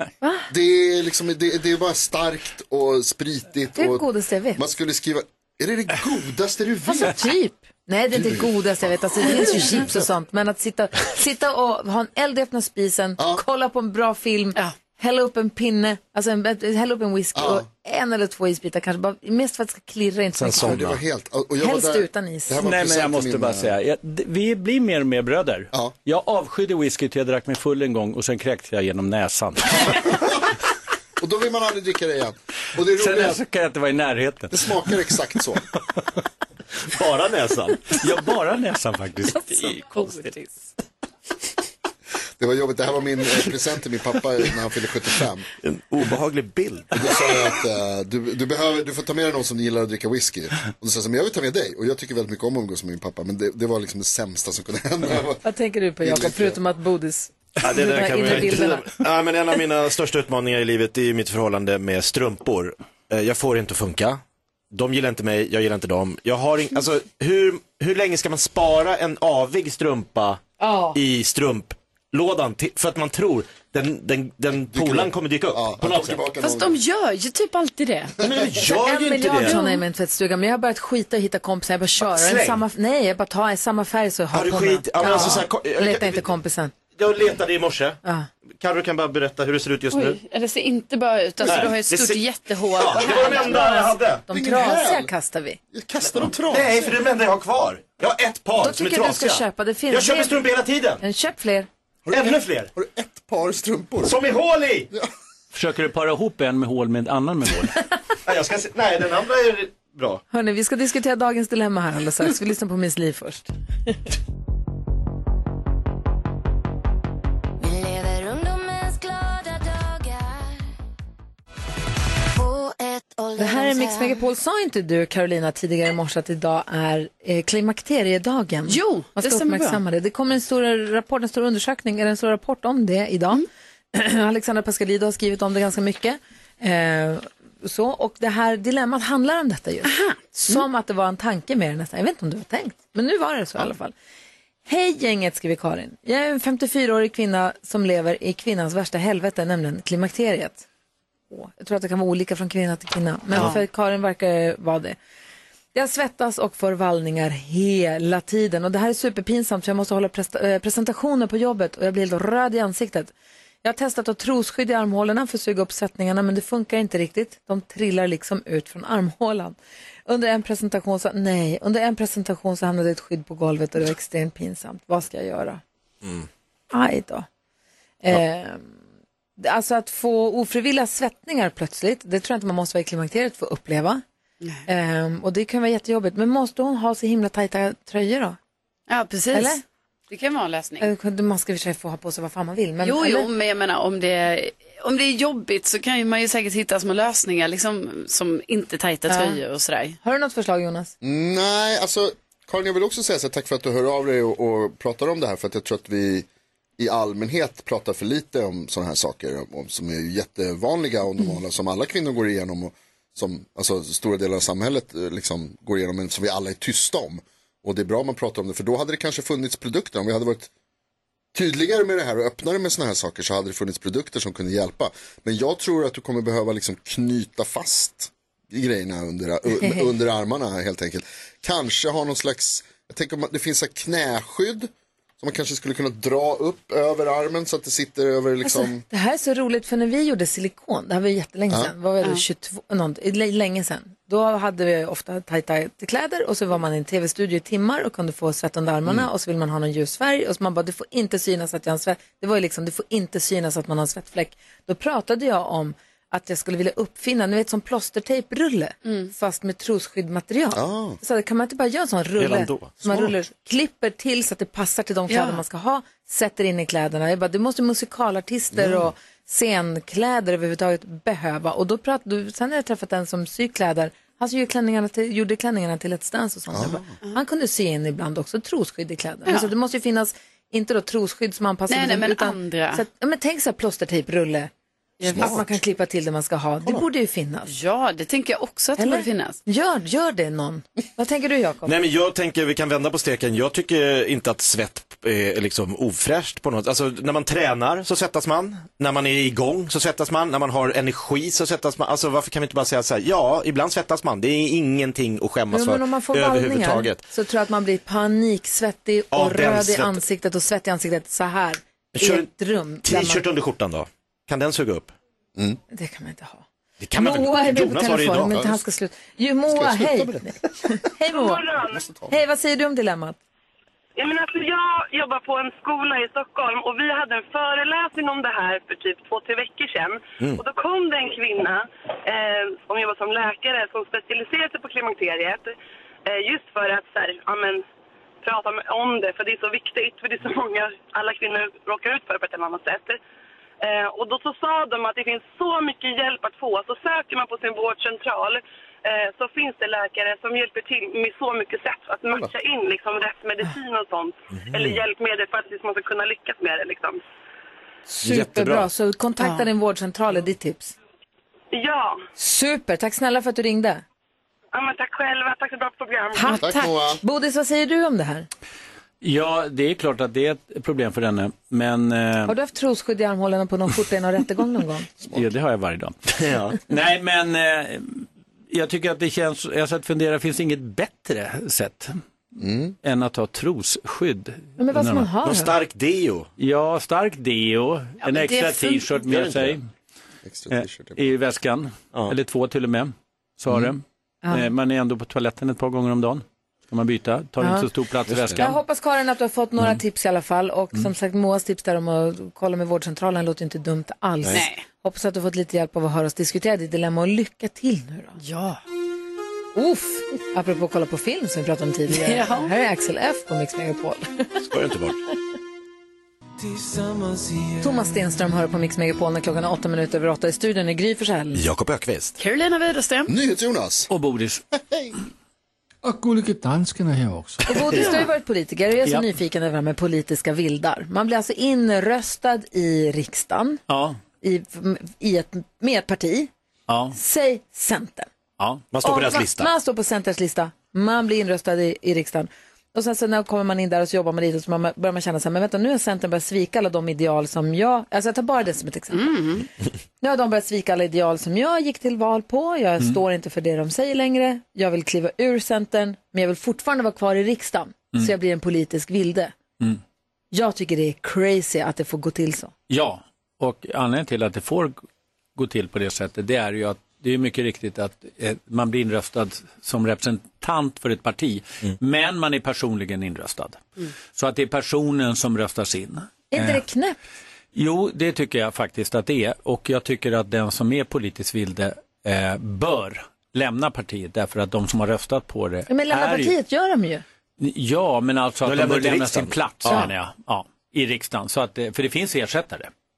Det är, liksom, det, det är bara starkt och spritigt. Det är det och godaste jag vet. Man skulle skriva, är det det godaste du vet? Alltså typ. Nej, det är inte det godaste jag vet. Alltså, det finns ju chips och sånt. Men att sitta, sitta och ha en eld i öppna spisen, kolla på en bra film, hälla upp en pinne, alltså en, hälla upp en whisky och en eller två isbitar kanske. Bara, mest för att det ska klirra inte så mycket. Men det var helt, och jag Helst var där, utan is. Det här var Nej, men present jag till måste min, bara eh, säga, jag, d- vi blir mer och mer bröder. Ja. Jag avskydde whisky till jag drack mig full en gång och sen kräktes jag genom näsan. eh, Och då vill man aldrig dricka det igen. Och det roliga sen är alltså kan jag inte vara i närheten. det smakar exakt så. Bara näsan. Jag bara näsan faktiskt. Alltså, Det är konstigt. Det var jobbigt, det här var min eh, present till min pappa när han fyllde 75. En obehaglig bild. Då sa jag att eh, du, du, behöver, du får ta med dig någon som gillar att dricka whisky. Och då sa jag så här, men jag vill ta med dig. Och jag tycker väldigt mycket om att umgås med min pappa, men det, det var liksom det sämsta som kunde hända. Vad tänker du på Jakob, förutom att Bodis? Ja, det där kan inre man ju bilderna. inte... ja, men en av mina största utmaningar i livet är ju mitt förhållande med strumpor. Eh, Jag får det inte att funka. De gillar inte mig, jag gillar inte dem. Jag har in... alltså, hur, hur länge ska man spara en avig strumpa i strumplådan till... för att man tror den, den, den polaren kommer dyka upp Ja, på jag tar något sätt? tillbaka fast någon. de gör ju typ alltid det. Men jag gör en ju inte miljard det. sådana i min tvättstuga, men jag har börjat skita och hitta kompisar. Jag bara kör. Släng. En samma, nej, jag bara tar en samma färg så jag har Ja, du på mig. skit- ja, men alltså så här, ko- jag- Leta inte kompisen. Jag letade i morse. Carro kan bara berätta hur det ser ut just nu. Oj, det ser inte bra ut. Alltså, Nej, du har ju ett det stort ser- jättehål. Ja, det var den enda jag hade. De Vilken häl. trasiga kastar vi. Jag kastar dem tras. Nej, för det är de enda jag har kvar. Jag har ett par Då som är tycker jag du ska trasiga. köpa. Det finns Jag köper det- strumpor hela tiden. Men Köp fler. Ännu fler. Har du ett par strumpor? Som är hål i! Försöker du para ihop en med hål med en annan med hål? Nej, jag ska se... Nej den andra är... Bra. Hörni, vi ska diskutera dagens dilemma här alldeles strax. Vi lyssnar på Miss Li först. Lever ungdomens glada dagar på ett Det här är Mix Megapol. Sa inte du, Carolina, tidigare i morse att idag är eh, klimakteriedagen? Jo, Man det ska stämmer uppmärksamma det. Det kommer en stor rapport, en stor undersökning, eller en stor rapport om det idag. Mm. Alexandra Pascalido har skrivit om det ganska mycket. Eh, så, och det här dilemmat handlar om detta ju. Mm. Som att det var en tanke med det nästan. Jag vet inte om du har tänkt, men nu var det så i alla fall. Hej gänget, skriver Karin. Jag är en 54-årig kvinna som lever i kvinnans värsta helvete, nämligen klimakteriet. Åh, Jag tror att det kan vara olika från kvinna till kvinna, men Ja. för Karin verkar vara det. Jag svettas och får vallningar hela tiden och det här är superpinsamt för jag måste hålla presta- eh, presentationer på jobbet och jag blir helt röd i ansiktet. Jag har testat att ha trosskydd i armhålorna för att suga upp svettningarna men det funkar inte riktigt. De trillar liksom ut från armhålan. Under en presentation så, nej, under en presentation så hamnade ett skydd på golvet och det var extremt pinsamt. Vad ska jag göra? Aj då. Eh, alltså att få ofrivilliga svettningar plötsligt, det tror jag inte man måste vara i klimakteriet för att uppleva. Ehm, och det kan vara jättejobbigt. Men måste hon ha så himla tajta tröjor då? Ja, precis. Eller? Det kan vara en lösning. Eller, Man ska i och för sig få ha på sig vad fan man vill. Men, jo, eller? jo, men jag menar om det, om det är jobbigt så kan ju man ju säkert hitta små lösningar liksom, som inte tajta Ja. tröjor och sådär. Har du något förslag Jonas? Nej, alltså Karin, jag vill också säga så här, tack för att du hör av dig och, och pratar om det här för att jag tror att vi i allmänhet pratar för lite om sådana här saker om, om, som är ju jättevanliga och normala som alla kvinnor går igenom och som alltså, stora delar av samhället eh, liksom, går igenom men som vi alla är tysta om. Och det är bra om man pratar om det för då hade det kanske funnits produkter om vi hade varit tydligare med det här och öppnare med sådana här saker så hade det funnits produkter som kunde hjälpa. Men jag tror att du kommer behöva liksom knyta fast i grejerna under, u- under armarna helt enkelt. Kanske ha någon slags, jag tänker om att det finns så här knäskydd som man kanske skulle kunna dra upp över armen så att det sitter över liksom. Alltså, det här är så roligt för när vi gjorde silikon, det här var ju jättelänge Ja. sedan, vad var det, 22, någon, länge sedan. Då hade vi ofta tajta kläder och så var man i en tv-studio i timmar och kunde få svett under armarna Mm. och så vill man ha någon ljus färg och så man bara, det får inte synas att jag har en svett, det var ju liksom, det får inte synas att man har en svettfläck. Då pratade jag om att jag skulle vilja uppfinna, ni vet som plåstertejprulle, fast med trosskyddmaterial. Ah. Så kan man inte bara göra en sån rulle? Redan då? som man Smart. rullar, klipper till så att det passar till de kläder Ja. man ska ha, sätter in i kläderna. Jag bara, det måste musikalartister och scenkläder överhuvudtaget behöva. Och då prat, då, sen har jag träffat en som syr kläder, han syr ju klänningarna till, gjorde klänningarna till Let's Dance och sånt. Ah. Jag Bara, han kunde sy in ibland också trosskydd i kläderna. Så det måste ju finnas, inte då trosskydd som anpassar Nej, till nej, dem, men andra. Så att, ja, men tänk så här plåstertejprulle, att man kan klippa till det man ska ha. Det borde ju finnas. Ja, det tänker jag också att det borde finnas. Gör, gör det någon. Vad tänker du Jakob? Nej men jag tänker, vi kan vända på steken. Jag tycker inte att svett är liksom ofräscht på något Alltså när man tränar så svettas man. När man är igång så svettas man. När man har energi så svettas man. Alltså varför kan vi inte bara säga så här, ja ibland svettas man. Det är ingenting att skämmas Jo, för men om man får vallningar Alltså, överhuvudtaget. så tror jag att man blir paniksvettig och Ja, den röd i svetten. ansiktet och svettig i ansiktet så här Kör i ett rum. där T-shirt under skjortan då? Kan den suga upp? Man, det kan man inte ha. Det kan man Moa är väl? med på Jonas har det telefon, idag. men inte han ska sluta. Jo, Moa, jag sluta hej. med hej Moa. Hej, vad säger du om dilemmat? Ja, men alltså, jag jobbar på en skola i Stockholm och vi hade en föreläsning om det här för typ två, tre veckor sedan. Och då kom det en kvinna eh, som jobbar som läkare som specialiserade sig på klimakteriet eh, just för att så här, ja, men, prata med- om det för det är så viktigt för det är så många, alla kvinnor råkar ut för det på ett eller annat sätt. Eh, och då så sa de att det finns så mycket hjälp att få. Så söker man på sin vårdcentral eh, så finns det läkare som hjälper till med så mycket sätt att matcha in liksom, rätt medicin och sånt. Eller hjälpmedel för att liksom, man ska kunna lyckas med det. Liksom. Superbra, så kontakta din vårdcentral är ditt tips. Ja. Super, tack snälla för att du ringde. ja, men tack själva. Tack för ett bra program. Tack, Tack, Moa. Bodis, vad säger du om det här? Ja, det är klart att det är ett problem för henne, men eh, Har du haft trosskydd i armhålorna på någon skjorta i någon rättegång någon gång? ja, det har jag varje dag. Nej, men eh, jag tycker att det känns, jag satt och funderade, finns det inget bättre sätt än att ha trosskydd? Ja, men vad ska man Någon ha då? stark deo. Ja, stark deo, en det extra fun- t-shirt Gör med inte sig Extra t-shirt. eh, i väskan, Ja. eller två till och med, sa det. Eh, Man är ändå på toaletten ett par gånger om dagen. Ska man byta, tar inte så stor plats i Jag väskan. Mm. hoppas Karin att du har fått några tips i alla fall och som sagt Moas tips där om att kolla med vårdcentralen låter ju inte dumt alls. Nej. Hoppas att du har fått lite hjälp av att höra oss diskutera ditt dilemma och lycka till nu då. Ja. Uff, apropå att kolla på film som vi pratade om tidigare. Ja. Här är Axel F på Mix Megapol. Skoja inte bort. Thomas Stenström hör på Mix Megapol när klockan är åtta minuter över åtta. I studion är Gry Forssell. Jakob Ökvist. Carolina Widerström. NyhetsJonas. Och Bodis. Och gullige dansken är här också. Och Bodis, du har ju varit politiker och jag är så Ja. nyfiken över det här med politiska vildar. Man blir alltså inröstad i riksdagen Ja. i, i ett, med ett parti. Ja. Säg Centern. ja. Om man, Man står på Centerns lista. Man blir inröstad i, i riksdagen. Och sen så när kommer man in där och så jobbar man lite och så man, börjar man känna så här, men vänta nu har Centern börjat svika alla de ideal som jag, alltså jag tar bara det som ett exempel. Nu har de börjat svika alla ideal som jag gick till val på, jag Mm. står inte för det de säger längre, jag vill kliva ur Centern, men jag vill fortfarande vara kvar i riksdagen, Mm. så jag blir en politisk vilde. Mm. Jag tycker det är crazy att det får gå till så. Ja, och anledningen till att det får g- gå till på det sättet det är ju att det är mycket riktigt att eh, man blir inröstad som representant för ett parti, men man är personligen inröstad. Så att det är personen som röstas in. Är inte Eh, det knäppt? Jo, det tycker jag faktiskt att det är. Och jag tycker att den som är politiskt vilde eh, bör lämna partiet därför att de som har röstat på det Men lämna är ju- partiet gör de ju. Ja, men alltså De att de lämnar bör till lämna riksdagen. sin plats Ja. menar jag. Ja, i riksdagen. Så att, det- för det finns ersättare.